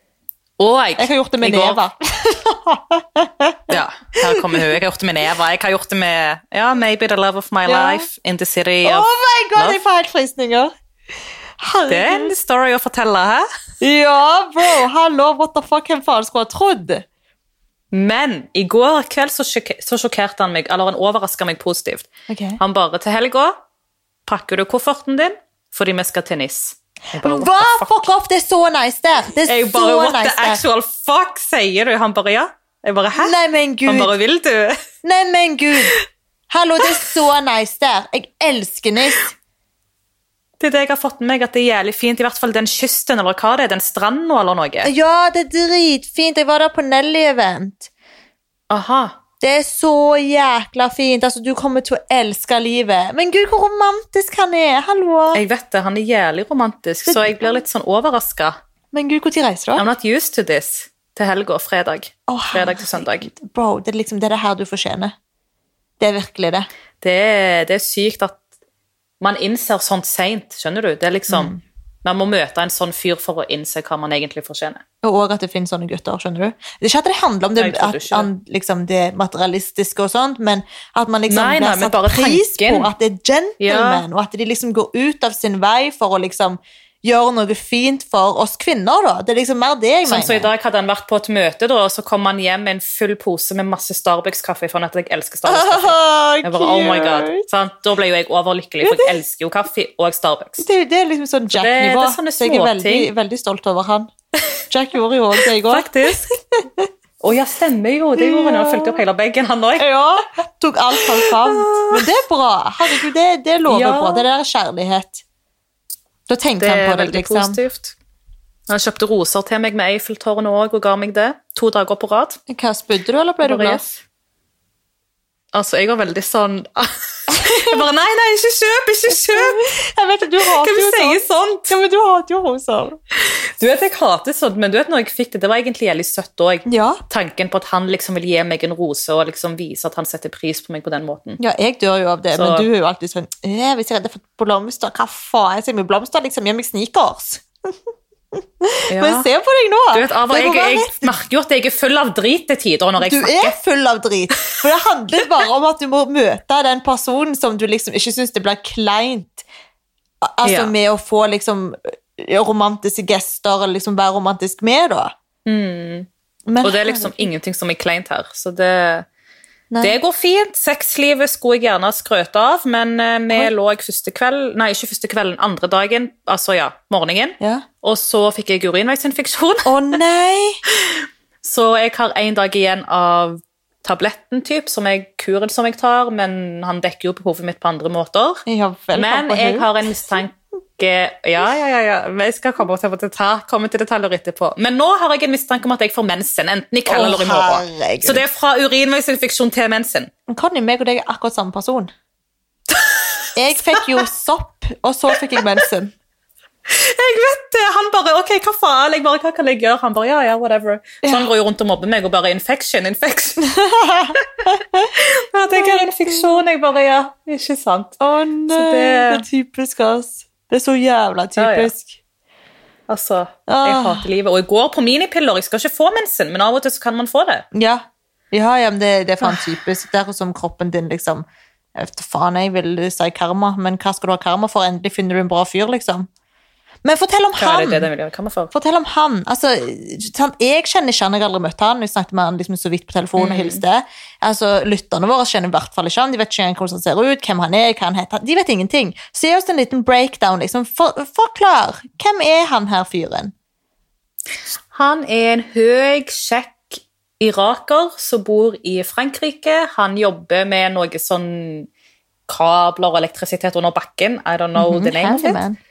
Og jeg, Jeg har gjort det med i går- Neva. Ja, her kommer hun. Jeg har gjort det med Neva. Jeg har gjort det med ja, Maybe the love of my Ja. life in the city. Of, Oh my god, Love. jeg får helt frysninger. Det er Herregud. en story å fortelle her. Ja, bro, hallo, what the fuck, hvem faen skulle ha trodd? Men i går kveld så, sjok så sjokkerte han meg, eller han overraska meg positivt. Ok. Han bare til helga pakker du kofferten din fordi vi skal til NIS. Jeg bare, Hva? Fuck off, det er så nice der! Det er Jeg så bare, What nice the der. actual fuck, sier du? Han bare ja. Jeg bare hæ? Nei, men Han gud. bare vil du? Nei, men gud. Hallo, det er så nice der. Jeg elsker Nis. Det er det jeg har fått med meg, at det er jævlig fint. I hvert fall den kysten, eller hva det er, den stranden eller noe. Ja, det er dritfint. Jeg var der på Nelly-event. Aha. Det er så jækla fint. Altså, du kommer til å elske livet. Men gud, hvor romantisk han er. Hallo. Jeg vet det, han er jævlig romantisk, så jeg blir litt sånn overraska. Men gud, når reiser du? I'm not used to this. Til helga og fredag. Å, Fredag til søndag. Bro, det er liksom det, er det her du fortjener. Det er virkelig det. Det er, det er sykt at man innser sånt seint, skjønner du? Det er liksom Man må møte en sånn fyr for å innse hva man egentlig fortjener. Og også at det finnes sånne gutter, skjønner du? Det er ikke at det handler om det, Jeg trodde at, ikke det. an- liksom, det materialistiske og sånt, men at man liksom Nei, nei, blir men satt bare pris tanken. på at det er gentlemen, Ja. og at de liksom går ut av sin vei for å liksom gjøre noe fint for oss kvinner, da. Det er liksom mer det jeg Sånn som I mener. dag hadde han vært på et møte, da, og så kom han hjem med en full pose med masse Starbucks-kaffe. For han at jeg elsker Starbucks. Jeg bare, oh my god. Cute. Sant? Da ble jo jeg overlykkelig, for jeg elsker jo kaffe og Starbucks. Det, det er liksom sånn det Jack-nivå. er sånne Så jeg er veldig, småting. veldig stolt over han. Jack gjorde jo også det i går. Faktisk. Å ja, stemmer jo. Det gjorde han. Han fulgte opp hele bagen, han òg. Ja, tok alt han fant. Men det er bra. Herregud, det, det lover Ja. bra. Det der er kjærlighet. Da tenkte Det han er på det, veldig liksom. positivt. Han kjøpte roser til meg med Eiffeltårnet òg, og ga meg det. To dager på rad. Hva spydde du, eller ble du Bare, blaff? yes. Altså, jeg var veldig sånn Jeg bare Nei, nei, ikke kjøp! Ikke kjøp! Jeg vet at du hater Kan du jo si sånt. sånt? Ja, men du hater jo sånn. roser. Du vet, Jeg hater sånt, men du vet når jeg fikk det, det var egentlig jævlig søtt òg. Ja. Tanken på at han liksom vil gi meg en rose og liksom vise at han setter pris på meg på den måten. Ja, jeg dør jo av det, Så- men du er jo alltid sånn «Eh, Hvis jeg hadde fått blomster, hva faen? Jeg med blomster, liksom. Gi meg sneakers. Ja. Men se på deg nå! Du vet, Ava, Det jeg, går bare jeg rett- merker jo at jeg er full av drit til tider når jeg du er full av drit. For det handler bare om at du må møte den personen som du liksom ikke syns det blir kleint Altså Ja. med å få liksom romantiske gester, eller liksom være romantisk med, da. Men- Mm. Og det er liksom ingenting som er kleint her, så det Nei. Det går fint. Sexlivet skulle jeg gjerne skrøte av, men eh, vi lå jeg første kveld, nei, ikke første kvelden, andre dagen, altså ja, morgenen. Ja. Og så fikk jeg urinveisinfeksjon, Å nei! så jeg har en dag igjen av tabletten typ, som jeg, kuren som jeg tar, men han dekker jo behovet mitt på andre måter. Ja vel, Men pappa, jeg hun. har en mistanke Ja, ja, ja. ja. Men Jeg skal komme til, detalj, komme til detaljer etterpå. Men nå har jeg en mistanke om at jeg får mensen, enten i kveld Å, eller i morgen. herregud. Så det er fra urinveisinfeksjon til mensen. Conny, meg og deg er akkurat samme person. Jeg fikk jo sopp, og så fikk jeg mensen. Jeg vet det! Han bare OK, hva faen? Jeg bare, hva kan jeg gjøre? Han bare ja, ja, whatever. Så han går jo rundt og mobber meg og bare infection, infection. At jeg har infeksjon. Jeg bare ja, ikke sant. Å nei, Så det... det- er typisk oss. Det er så jævla Ja, ja. typisk. Altså, jeg Ah. hater livet. Og jeg går på minipiller. Jeg skal ikke få mensen, men av og til så kan man få det. Ja, ja. ja, men det, det er Ah. faen typisk. Det er som kroppen din liksom jeg vet da Faen, jeg vil si karma, men hva skal du ha karma for? Endelig finner du en bra fyr, liksom. Men fortell om Hva er det han! det den vil gjøre? Hva man får? Fortell om han. Altså, sant, jeg kjenner ikke han, jeg har aldri møtt han. Jeg snakket med han liksom så vidt på telefonen og Mm. hilste. Altså, lytterne våre kjenner i hvert fall ikke han. De vet ikke engang hvordan han ser ut, hvem han er, hva han heter. De vet ingenting. Så gi oss en liten breakdown, liksom. For, forklar. Hvem er han her fyren? Han er en høy, kjekk iraker som bor i Frankrike. Han jobber med noe sånn kabler og elektrisitet under bakken. I don't know Mm, the name of it. Mhm, Handyman.